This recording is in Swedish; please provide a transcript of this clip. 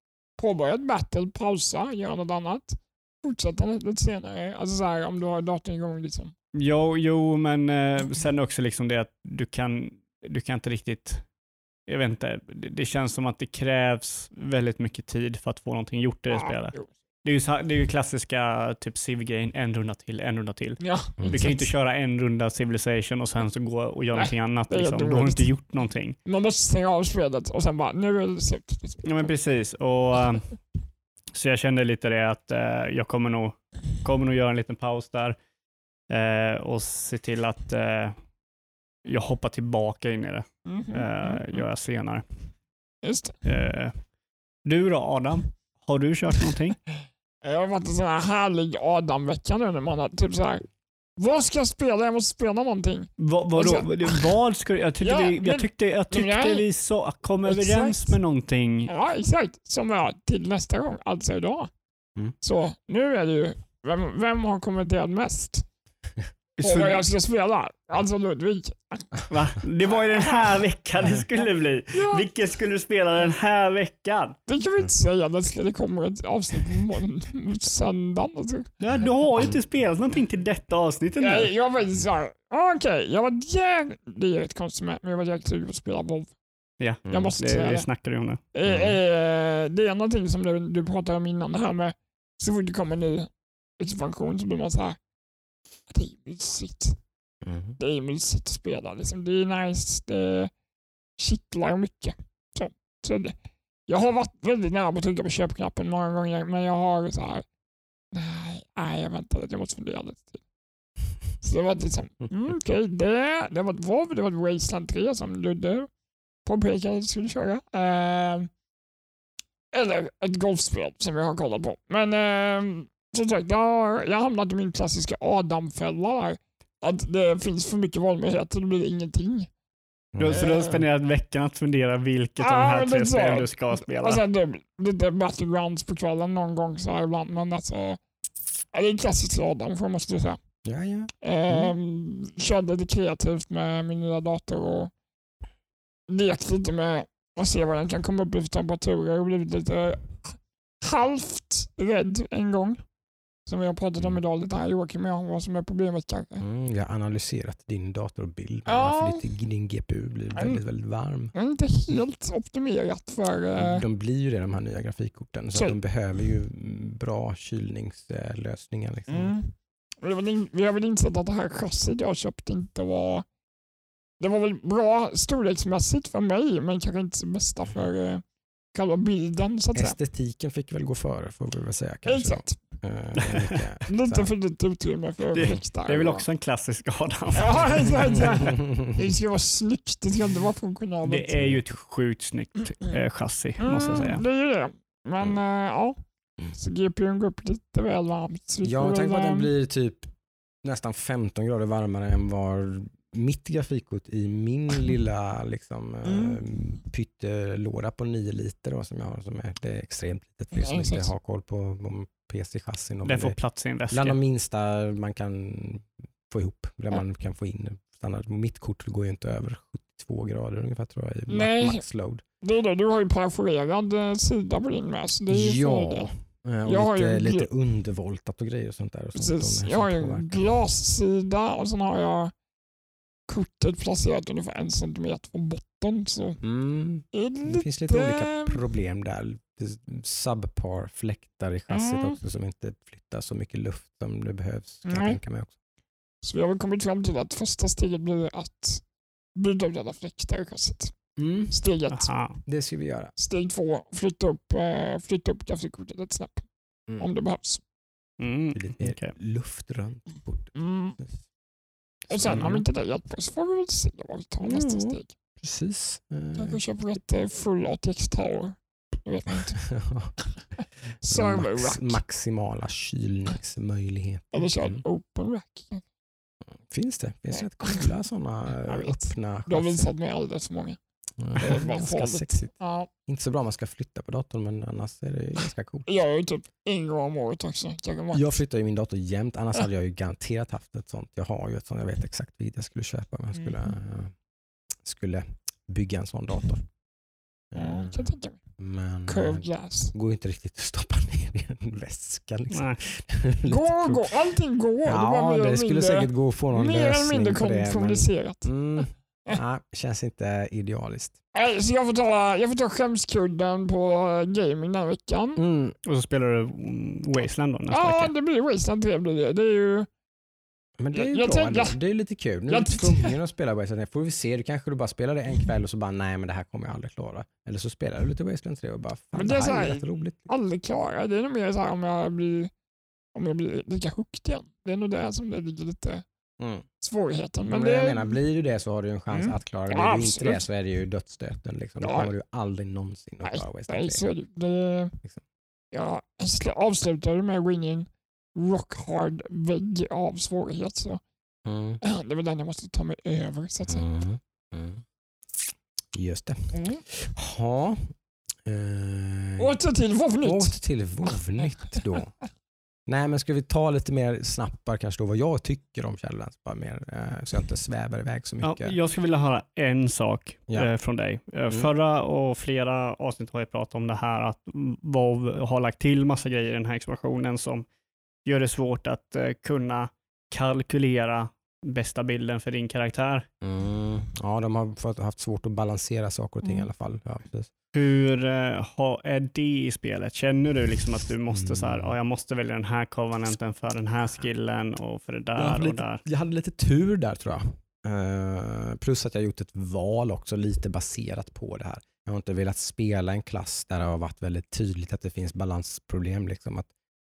påbörja ett battle, pausa, göra något annat, fortsätta lite senare. Alltså så här, om du har datorn igång liksom. Jo, jo men eh, sen också liksom det att du kan, du kan inte riktigt, jag vet inte, det, det känns som att det krävs väldigt mycket tid för att få någonting gjort i det spelet. Det är ju, så- det är ju klassiska typ civ-grejen, en runda till, en runda till. Ja. Du kan ju inte köra en runda civilization och sen så gå och göra Nej, någonting annat. Liksom. Du har inte gjort någonting. Man måste stänga av spelet och sen bara, nu är det slut. Ja men precis. Och, eh, så jag kände lite det att eh, jag kommer nog, kommer nog göra en liten paus där eh, och se till att eh, jag hoppar tillbaka in i det. Mhm, eh, mhm. gör jag senare. Just. Eh, du då Adam? Har du kört någonting? Jag har varit en sån här härlig Adam-vecka nu när man har typ så här. Vad ska jag spela? Jag måste spela någonting. Va, vadå? Alltså- vad ska du, jag tyckte, Ja, vi, jag men- tyckte, jag tyckte nej. vi så, kom Exakt. överens med någonting. Ja, exakt. Som jag till nästa gång, alltså idag. Mm. Så nu är det ju, vem, vem har kommenterat mest Så, vad jag ska spela? Alltså Ludvig. va? Det var ju den här veckan det skulle bli. Ja, Vilken skulle du spela den här veckan? det kan vi inte säga. Det, kommer ett avsnitt på söndagen. Alltså. Ja, du har ju inte spelat någonting till detta avsnittet Jag, nu. jag var faktiskt såhär, okej, jag var jävligt, det är ett konstigt med, men jag var jävligt sugen på att spela WoW. Ja, Mm. Jag måste det, säga det det. snackar du om nu. Eh, eh, det är någonting som du, du pratade om innan, det här med så fort det kommer en ny expansion så blir man såhär, det är mysigt. Mm. Det är mysigt att spela. Liksom. Det är nice, det kittlar mycket. Så, så det, jag har varit väldigt nära på att trycka på köpknappen många gånger, men jag har så här. nej, nej jag väntar jag måste fundera lite till. Så det var liksom, mm, okej, det, det var ett WoW, det var ett Wasteland 3 som Ludde påpekade att vi skulle köra. Eh, eller ett golfspel som jag har kollat på. Men eh, som sagt, jag har, jag hamnat i min klassiska Adam-fälla där. Att det finns för mycket valmöjligheter, det blir ingenting. Du, så du har spenderat veckan att fundera vilket av de här tre det spelen du ska spela. Och sen det, lite battlegrounds på kvällen någon gång så här ibland. Men alltså, det är klassiskt Adam får jag måste säga. Ja, ja. Ehm, körde lite kreativt med min nya dator och lekt lite med och se vad den kan komma upp i för temperaturer och blivit lite halvt rädd en gång. Som vi har pratat om idag lite här Joakim och jag, vad som är problemet kanske. Mm, jag har analyserat din datorbild. Ja. Ditt, din GPU blir väldigt, väldigt varm. Är inte helt optimerat för... eh, De blir ju det de här nya grafikkorten. Så, Så- de behöver ju bra kylningslösningar. Liksom. Mm. Vi har in- Vi har väl insett att det här chassit jag köpt inte var... Det var väl bra storleksmässigt för mig, men kanske inte så bästa för eh, själva bilden så att säga. Estetiken fick väl gå före får vi väl säga. Kanske, Exakt. lika- Lite för lite utrymme för Det- textar. Det är väl också en klassisk Adam. Ja, exakt. ja. Det ska vara snyggt, det ska inte vara funktionabelt. Det är ju ett sjukt snyggt eh, chassi, måste jag säga. Mm, det är ju det. Men Mm. eh, ja, så GPUn går upp lite väl varmt. Väl, tänker på att den blir typ nästan 15 grader varmare än vad mitt grafikkort i min lilla liksom, Mm. eh, pyttelåda på 9 liter då, som jag har. Som är, det är extremt litet för er som Ja, inte har koll på PC-chassin. Den får det- plats i en Bland väska. de minsta man kan få ihop, där Ja. man kan få in standard. Mitt kort går ju inte över 72 grader ungefär tror jag i Nej. max load. Det är det, du har ju perforerad eh, sida på din. Så det är ju Ja, fördel. eh, och Jag har ju lite, lite undervoltat och grejer och sånt där. Och sånt Precis. Jag har ju en glassida och sen har jag kortet placerat ungefär en centimeter från botten. Så Mm. det Det lite... finns lite olika problem där. Subpar fläktar i chassit Mm. också som inte flyttar så mycket luft som det behövs. Kan jag Nej. tänka mig också. Så vi har väl kommit fram till att första steget blir att byta ut alla fläktar i chassit. Steg ett. Aha. Det ska vi göra. Steg två, flytta upp, eh, flytta upp grafikkortet ett snäpp Mm. om det behövs. Mm. Det lite mer okej. luftrunt. bort. Mm. Så, Och sen om ja, inte det hjälper så får vi väl se vad vi tar nästa Mm. steg. Precis. Eh, Kanske köper ett eh, full ATX Tower. Det vet inte. Server Max, rack. maximala kylningsmöjligheter. Eller kör Mm. ett open rack. Finns det? Finns det rätt coola sådana Jag vet. öppna Du har visat mig alldeles för många. Det bara Ganska sexigt. Ja, Inte så bra om man ska flytta på datorn men annars är det ganska coolt. jag gör ju typ en gång om året också. Jag flyttar ju min dator jämt, annars hade jag ju garanterat haft ett sånt. Jag har ju ett sånt, jag vet exakt vilket jag skulle köpa om jag skulle, Mm. skulle bygga en sån dator. Mig. Men Curved eh, glass. det går inte riktigt att stoppa ner i en väska. Liksom. Lite Går. Allting går. det Ja, mer eller det skulle mindre, säkert gå att få någon mer eller lösning mindre på det. Men, komplicerat. mm, nej, känns inte idealiskt. Nej, Så jag får, ta, jag får ta skämskudden på eh, gaming den här veckan. Mm, Och så spelar du Wasteland då nästa Ja, vecka. det blir Wasteland 3. Blir det. det är ju, Men det är ju Jag- jag bra ändå. Det är ju lite kul. Nu är Jag- du tvungen att spela Wasteland 3. Får vi se, du kanske du bara spelar det en kväll och så bara nej men det här kommer jag aldrig klara. Eller så spelar du lite Wasteland 3 och bara fan Men det, det är här så är här- rätt roligt. aldrig klara. Det är nog mer så här om jag blir, om jag blir lika hooked igen. Det är nog det som det ligger lite Mm. svårigheten. Men Men det det, jag menar, blir du det så har du en chans Mm. att klara det. Ja, Blir du inte det så är det ju dödsstöten. Liksom. Då Ja. kommer du aldrig någonsin att klara Wasteland nej, 3. så är det. det Liksom. Jag sl- avslutade med att gå in i en rock hard vägg av svårighet. Så Mm. det är väl den jag måste ta mig över så att säga. Mm. Mm. Just det. Mm. Ja. Eh, Åter till WoW-nytt. Åter till WoW-nytt då. Nej men ska vi ta lite mer snabbt bara kanske då vad jag tycker om Shadowlands bara mer eh, så jag inte svävar iväg så Ja, mycket. jag skulle vilja höra en sak Ja. eh, från dig. Eh, Mm. Förra och flera avsnitt har jag pratat om det här att WoW har lagt till massa grejer i den här expansionen som gör det svårt att kunna kalkylera bästa bilden för din karaktär. Mm. Ja de har haft svårt att balansera saker och ting i Mm. alla fall. Ja. Hur eh, ha, är det i spelet? Känner du liksom att du måste så här, Mm. ja, jag måste välja den här covenanten för den här skillen och för det där och lite, där? jag hade lite tur där tror jag. Eh, plus att jag gjort ett val också lite baserat på det här. Jag har inte velat spela en klass där det har varit väldigt tydligt att det finns balansproblem. Liksom. Att